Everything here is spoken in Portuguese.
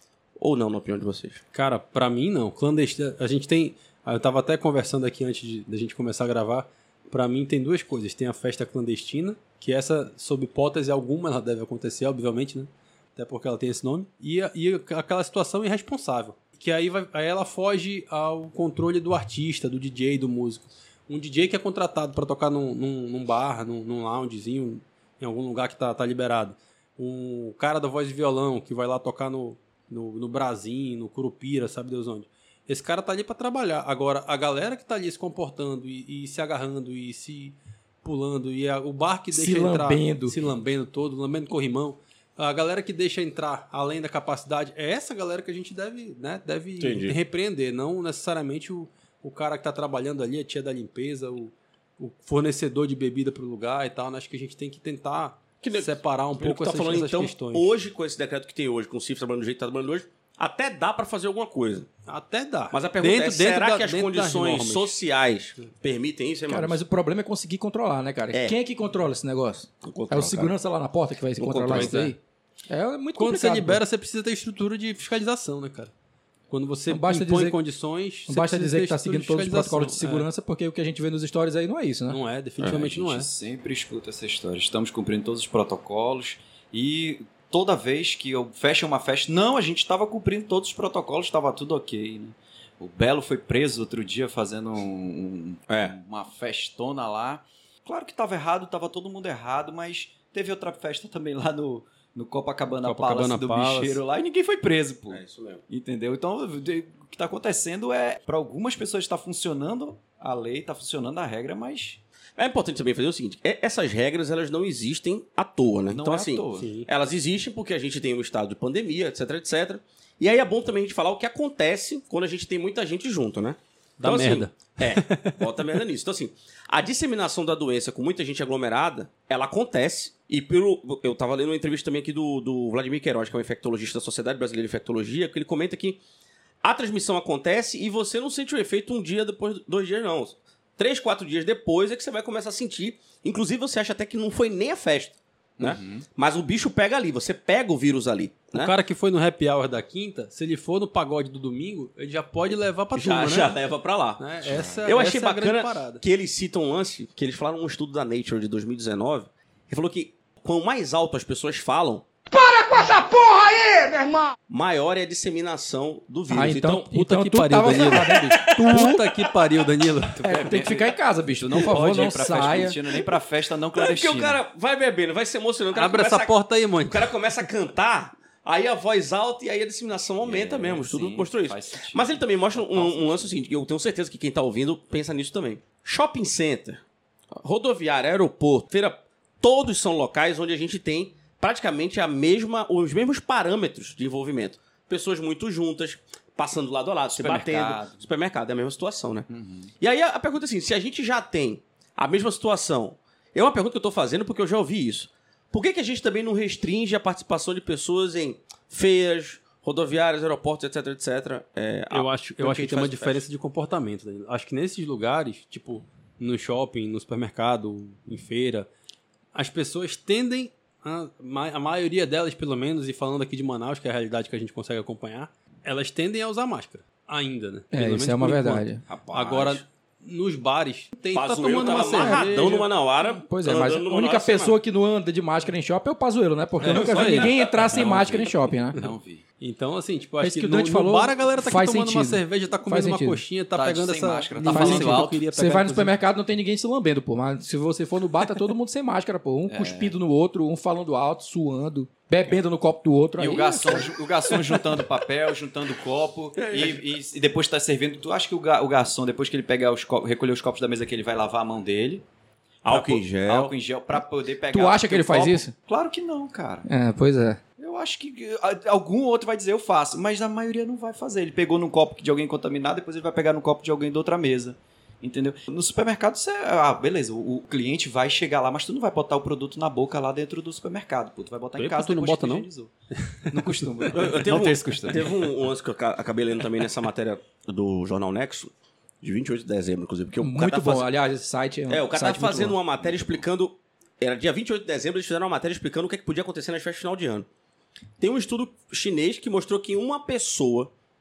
ou não, na opinião de vocês? Cara, pra mim não. Clandestina. A gente tem. ah, Eu tava até conversando aqui antes de- da gente começar a gravar. Pra mim tem duas coisas. Tem a festa clandestina, que essa, sob hipótese alguma, ela deve acontecer, obviamente, né? Até porque ela tem esse nome. E, a- e aquela situação irresponsável. Que aí, vai, aí ela foge ao controle do artista, do DJ, do músico. Um DJ que é contratado pra tocar num, num- num bar, num, num loungezinho, em algum lugar que tá, tá liberado. Um cara da voz de violão que vai lá tocar no, no, no Brasil, no Curupira, sabe Deus onde. Esse cara tá ali pra trabalhar. Agora, a galera que tá ali se comportando e, e se agarrando e se pulando, e a- o bar que Se deixa entrar. lambendo. Se lambendo todo, lambendo corrimão. A galera que deixa entrar além da capacidade, é essa galera que a gente deve, né, deve Entendi. repreender, não necessariamente o, o cara que tá trabalhando ali, a tia da limpeza, o, o fornecedor de bebida pro lugar e tal. né? Acho que a gente tem que tentar Que ne- separar um Pelo que pouco tá essas, falando, essas então, questões. hoje, com esse decreto que tem hoje, com o CIF trabalhando do jeito que tá trabalhando hoje, até dá para fazer alguma coisa. Até dá. Mas a pergunta é, será da- que as dentro das condições normas. sociais permitem isso, hein, Cara, mas o problema é conseguir controlar, né, cara? É. Quem é que controla esse negócio? Não É controla, o segurança lá na porta que vai Não controlar controla, isso daí? É, muito Quando você complicado. libera, você precisa ter estrutura de fiscalização, né, cara? Quando você Não basta impõe dizer- condições. pô. Não você basta precisa dizer ter que tá estrutura seguindo todos os fiscalização. protocolos de segurança, porque o que a gente vê nos stories aí não é isso, É, né? não é, definitivamente a não gente é. sempre escuta essa história. Estamos cumprindo todos os protocolos e toda vez que eu fecho uma festa, não, a gente estava cumprindo todos os protocolos, estava tudo ok, né? O Belo foi preso outro dia fazendo um- um- É. uma festona lá. Claro que estava errado, estava todo mundo errado, mas teve outra festa também lá no, no Copacabana, Copacabana Palace do Palace. bicheiro lá e ninguém foi preso, pô. É isso mesmo. Entendeu? Então, de- o tá que está acontecendo é, para algumas pessoas está funcionando tá a lei, está funcionando a regra, mas É importante também fazer o seguinte: é- essas regras elas não existem à toa, né? Não então, é à assim, toa. Sim. elas existem porque a gente tem um estado de pandemia, etc, etc. E aí é bom também a gente falar o que acontece quando a gente tem muita gente junto, né? Dá Então, assim, merda. é, bota merda nisso. Então, assim, a disseminação da doença com muita gente aglomerada, ela acontece. E pelo. Eu tava lendo uma entrevista também aqui do, do Vladimir Queiroz, que é um infectologista da Sociedade Brasileira de Infectologia, que ele comenta que a transmissão acontece e você não sente o efeito um dia depois, dois dias, não. Três, quatro dias depois é que você vai começar a sentir. Inclusive, você acha até que não foi nem a festa, né? Mas o bicho pega ali, você pega o vírus ali, né? Uhum. O cara que foi no happy hour da quinta, se ele for no pagode do domingo, ele já pode levar pra já, turma, já né? leva pra lá. Né? Essa, Eu essa achei é a grande bacana parada. que eles citam um lance, que eles falaram um estudo da Nature de 2019, que falou que quanto mais alto as pessoas falam, maior é a disseminação do vírus. Ah, então, Puta então, que tu pariu, tava Danilo. safado, né, bicho? Puta que pariu, Danilo. É, tem que ficar em casa, bicho. Tu Por não favor, pode não ir pra festa saia. clandestina, nem pra festa não É porque clandestina. o cara vai bebendo, vai se emocionando, o cara, Abre começa, essa porta aí, mãe. o cara começa a cantar, aí a voz alta e aí a disseminação aumenta mesmo. O estudo É, sim, mostrou isso. faz sentido. Mas ele também mostra um, Total um sentido. lance seguinte, que eu tenho certeza que quem tá ouvindo pensa nisso também. Shopping center, rodoviária, aeroporto, feira, todos são locais onde a gente tem praticamente a mesma, os mesmos parâmetros de envolvimento. Pessoas muito juntas, passando lado a lado, se Supermercado. batendo. Supermercado, é a mesma situação, né? Uhum. E aí a, a pergunta é assim, se a gente já tem a mesma situação, é uma pergunta que eu tô fazendo porque eu já ouvi isso. Por que, que a gente também não restringe a participação de pessoas em feiras, rodoviárias, aeroportos, etc, etc? É, Eu a- acho, pelo eu acho a que gente tem faz o uma teste? diferença de comportamento. Danilo. Acho que nesses lugares, tipo no shopping, no supermercado, em feira, as pessoas tendem, a, ma- a maioria delas pelo menos, e falando aqui de Manaus, que é a realidade que a gente consegue acompanhar, elas tendem a usar máscara. Ainda, né? É, Pelo isso menos é uma por enquanto. verdade. Rapaz, Agora, nos bares, tem, tá Pazuello tomando uma tava amarradão no cerveja. Manauara. Pois é, andando mas a no única Manauara sem pessoa que não anda de máscara em shopping é o Pazuelo, né? Porque eu nunca só vi ele. ninguém entrar sem Não, máscara em gente. shopping, né? Não vi. Então, assim, tipo, É acho isso que, que o no, Dante no falou, bar a galera tá aqui faz tomando uma sentido. cerveja, tá comendo Faz uma sinido. coxinha, tá Tá pegando sem essa... máscara, tá Faz falando sentido, alto. eu queria Você pegar, vai no inclusive. supermercado, não tem ninguém se lambendo, pô. Mas se você for no bar, tá todo mundo sem máscara, pô. Um cuspindo no outro, um falando alto, suando, bebendo no copo do outro. E o Aí- garçom, ju- o garçom juntando papel, juntando copo e, e- e depois tá servindo. Tu acha que o, ga- o garçom, depois que ele pegar os copos, recolher os copos da mesa, que ele vai lavar a mão dele? mão. Álcool Pra em po- gel. Álcool em gel pra poder pegar. Tu acha que o ele faz copo? isso? Claro que não, cara. É, pois é. Eu acho que eh, a- algum outro vai dizer eu faço, mas a maioria não vai fazer. Ele pegou num copo de alguém contaminado, depois ele vai pegar no copo de alguém de outra mesa. Entendeu? No supermercado, você. Ah, beleza, o, o cliente vai chegar lá, mas tu não vai botar o produto na boca lá dentro do supermercado. Pô, tu vai botar em Epa, casa tu não depois que bota, não? higienizou. Não costumo. eu tenho não um- tenho esse costume. Teve um um lance que eu ca- acabei lendo também nessa matéria do Jornal Nexo, de 28 de dezembro, inclusive. Porque o cara muito tá bom. fazendo- Aliás, esse site é um É, o cara tá site muito fazendo bom. uma matéria explicando. Era dia 28 de dezembro, eles fizeram uma matéria explicando o que, é que podia acontecer nas festas de final de ano. Tem um estudo chinês que mostrou que uma pessoa